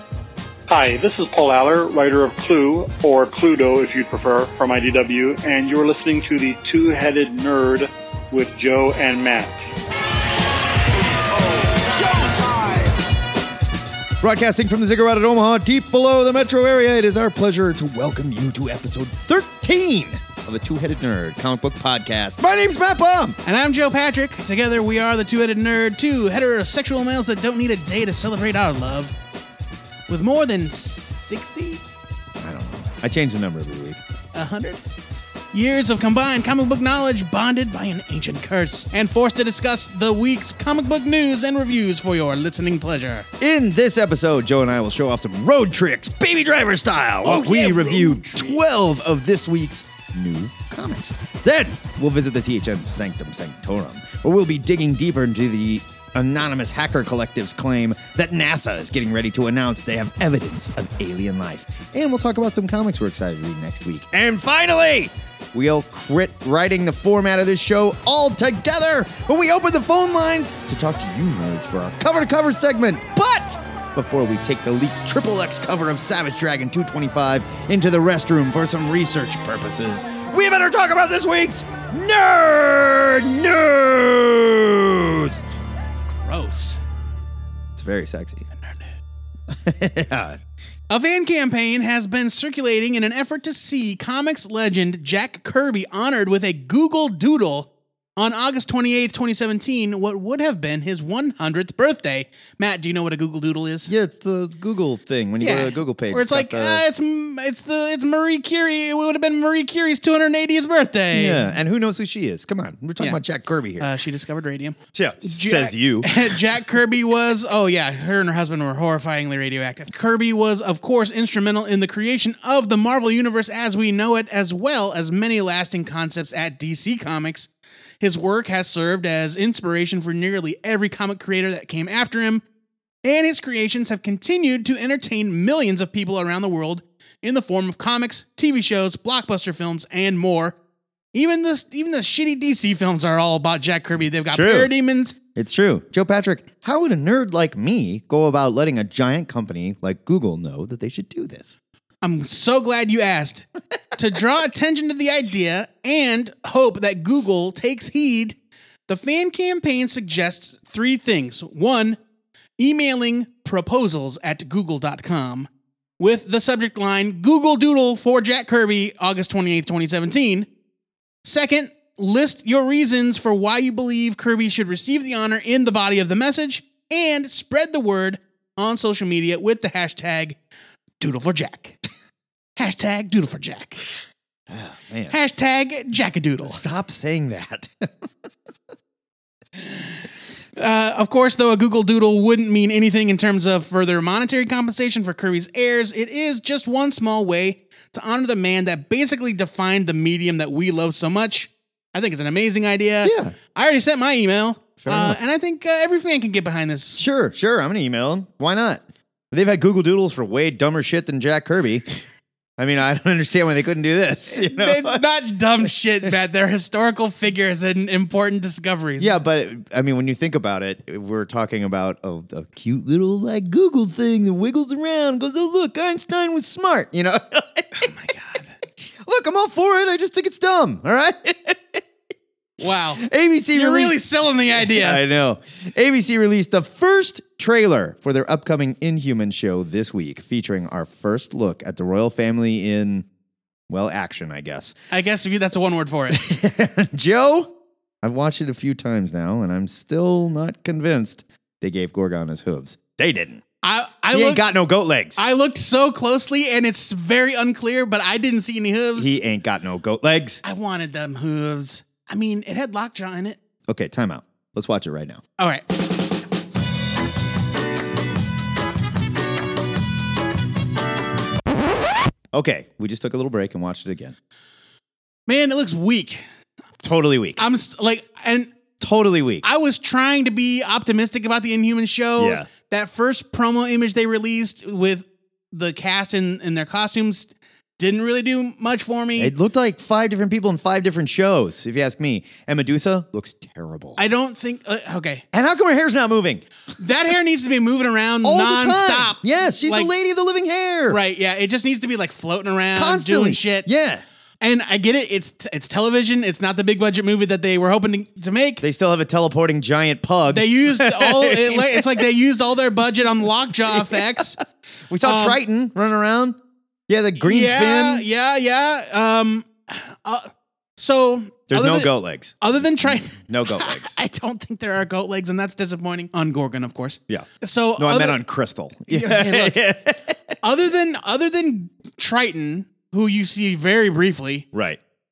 Hi, this is Paul Aller, writer of Clue, or Cluedo if you prefer, from IDW, and you're listening to The Two Headed Nerd with Joe and Matt. Broadcasting from the Ziggurat at Omaha, deep below the metro area, it is our pleasure to welcome you to episode 13 of the Two Headed Nerd comic book podcast. My name's Matt Baum. And I'm Joe Patrick. Together we are the Two Headed Nerd, two heterosexual males that don't need a day to celebrate our love. With more than 60? I don't know. I change the number every week. 100? Years of combined comic book knowledge bonded by an ancient curse and forced to discuss the week's comic book news and reviews for your listening pleasure. In this episode, Joe and I will show off some road tricks, baby driver style, while Oh, we yeah, review road tricks. 12 of this week's new comics. Then we'll visit the THN Sanctum Sanctorum, where we'll be digging deeper into the anonymous hacker collective's claim that NASA is getting ready to announce they have evidence of alien life. And we'll talk about some comics we're excited to read next week. And finally, We'll quit writing the format of this show altogether when we open the phone lines to talk to you nerds for our cover to cover segment. But before we take the leaked triple X cover of Savage Dragon 225 into the restroom for some research purposes, we better talk about this week's Nerd News! Gross. It's very sexy. A fan campaign has been circulating in an effort to see comics legend Jack Kirby honored with a Google Doodle on August 28th, 2017, what would have been his 100th birthday. Matt, do you know what a Google Doodle is? Yeah, it's the Google thing when you go to the Google page. Where it's, got like, the- uh, it's m- it's the it's Marie Curie. It would have been Marie Curie's 280th birthday. yeah, and who knows who she is? Come on, we're talking Yeah. about Jack Kirby here. Uh, she discovered radium. yeah, says you. Jack Kirby was, oh yeah, her and her husband were horrifyingly radioactive. Kirby was, of course, instrumental in the creation of the Marvel Universe as we know it, as well as many lasting concepts at DC Comics. His work has served as inspiration for nearly every comic creator that came after him, and his creations have continued to entertain millions of people around the world in the form of comics, TV shows, blockbuster films, and more. Even the even the shitty DC films are all about Jack Kirby. They've got true. Parademons, It's true. Joe Patrick, how would a nerd like me go about letting a giant company like Google know that they should do this? I'm so glad you asked. to draw attention to the idea and hope that Google takes heed, the fan campaign suggests three things. One, emailing proposals at google.com with the subject line Google Doodle for Jack Kirby, August 28th, 2017. Second, list your reasons for why you believe Kirby should receive the honor in the body of the message and spread the word on social media with the hashtag Doodle for Jack. Hashtag Doodle for Jack. Oh, Man, Hashtag Jackadoodle. stop saying that. Uh, of course, though, a Google Doodle wouldn't mean anything in terms of further monetary compensation for Kirby's heirs. It is just one small way to honor the man that basically defined the medium that we love so much. I think it's an amazing idea. Yeah. I already sent my email. Fair Uh, enough. and I think uh, every fan can get behind this. sure, sure. I'm going to email them. Why not? They've had Google Doodles for way dumber shit than Jack Kirby. I mean, I don't understand why they couldn't do this. you know? It's not dumb shit, Matt. They're historical figures and important discoveries. Yeah, but I mean, when you think about it, we're talking about a, a cute little like Google thing that wiggles around, goes, "Oh look, Einstein was smart," you know. oh my god! Look, I'm all for it. I just think it's dumb. All right, Wow. ABC You're released- really selling the idea. I know. ABC released the first trailer for their upcoming Inhuman show this week, featuring our first look at the royal family in, well, action, I guess. I guess if you, that's a one word for it. Joe, I've watched it a few times now, and I'm still not convinced they gave Gorgon his hooves. They didn't. I I He ain't looked, got no goat legs. I looked so closely, and it's very unclear. But I didn't see any hooves. he ain't got no goat legs. I wanted them hooves. I mean, it had lockjaw in it. Okay, time out. Let's watch it right now. All right. Okay, we just took a little break and watched it again. Man, it looks weak. Totally weak. I'm s- like, and totally weak. I was trying to be optimistic about the Inhuman show. Yeah. That first promo image they released with the cast in, in their costumes didn't really do much for me. It looked like five different people in five different shows, if you ask me. And Medusa looks terrible. I don't think. Uh, okay, and how come her hair's not moving? that hair needs to be moving around All the time. nonstop. Yes, she's Like, the lady of the living hair. Right? Yeah, it just needs to be like floating around, Constantly. doing shit. Yeah. and I get it. It's it's television. It's not the big budget movie that they were hoping to, to make. They, They still have a teleporting giant pug. used all. it, like- it's like they used all their budget on lockjaw effects. we saw um, Triton running around. Yeah, the green yeah, fin. yeah, yeah. Um, uh, so There's other no than, goat legs. Other than Triton, No goat legs. I don't think there are goat legs, and that's disappointing. On Gorgon, of course. Yeah. So No, I other, meant on Crystal. Yeah, hey, look. other than other than Triton, who you see very briefly, Right.